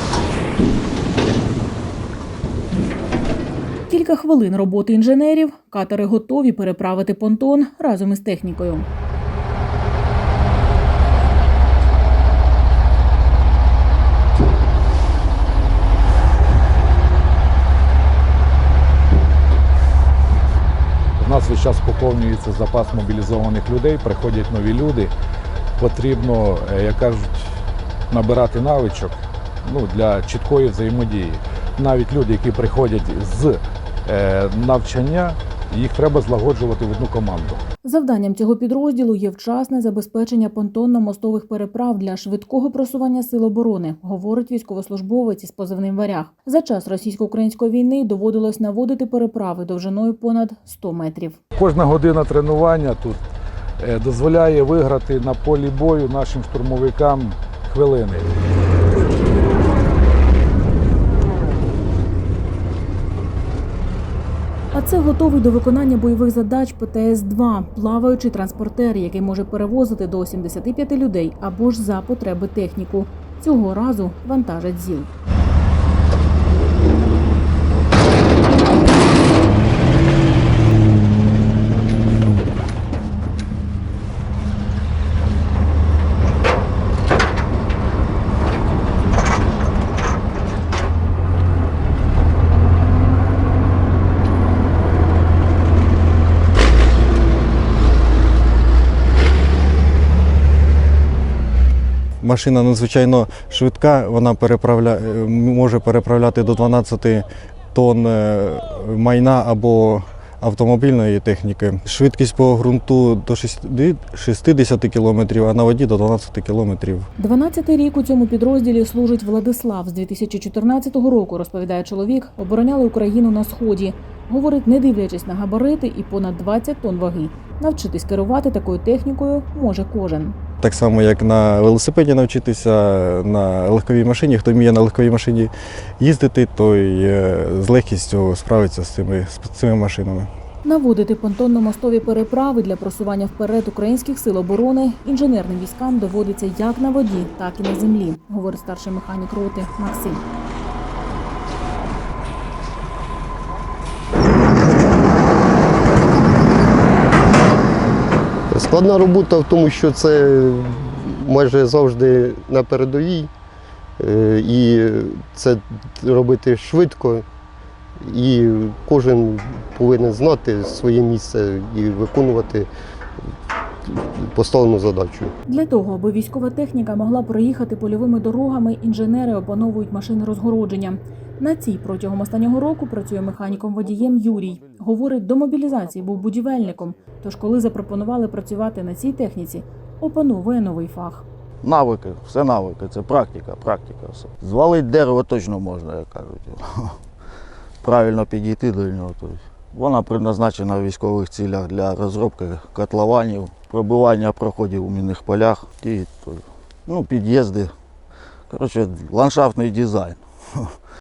Кілька хвилин роботи інженерів, катери готові переправити понтон разом із технікою. Час поповнюється запас мобілізованих людей, приходять нові люди. Потрібно, е, як кажуть, набирати навичок ну, для чіткої взаємодії. Навіть люди, які приходять з е, навчання, їх треба злагоджувати в одну команду. Завданням цього підрозділу є вчасне забезпечення понтонно-мостових переправ для швидкого просування сил оборони, говорить військовослужбовець із позивним варяг. За час російсько-української війни доводилось наводити переправи довжиною понад 100 метрів. Кожна година тренування тут е, дозволяє виграти на полі бою нашим штурмовикам хвилини. А це готовий до виконання бойових задач ПТС-2 – плаваючий транспортер, який може перевозити до 75 людей або ж за потреби техніку. Цього разу вантажать ЗІЛ. Машина надзвичайно швидка, вона переправля... е, може переправляти до 12 тонн е, майна або автомобільної техніки. Швидкість по ґрунту до 60 60 км, а на воді до 12 км. 12-й рік у цьому підрозділі служить Владислав. З 2014 року, розповідає чоловік, обороняли Україну на сході. Говорить, не дивлячись на габарити і понад 20 тонн ваги. Навчитись керувати такою технікою може кожен. Так само, як на велосипеді навчитися на легковій машині. Хто вміє на легковій машині їздити, той е, з легкістю справиться з цими, з цими машинами. Наводити понтонно-мостові переправи для просування вперед українських сил оборони інженерним військам доводиться як на воді, так і на землі, говорить старший механік роти Максим. Складна робота в тому, що це майже завжди на передовій, е, і це робити швидко, і кожен повинен знати своє місце і виконувати поставлену задачу. Для того, аби військова техніка могла проїхати польовими дорогами, інженери опановують машини розгородження. На цій протягом останнього року працює механіком-водієм Юрій. Говорить, до мобілізації був будівельником. Тож, коли запропонували працювати на цій техніці, опановує новий фах. Навики, все навики, це практика, практика. все. Звалить дерево точно можна, як кажуть. Правильно підійти до нього. Вона предназначена в військових цілях для розробки котлованів, пробивання проходів у мінних полях, і, ну, під'їзди. Коротше, ландшафтний дизайн.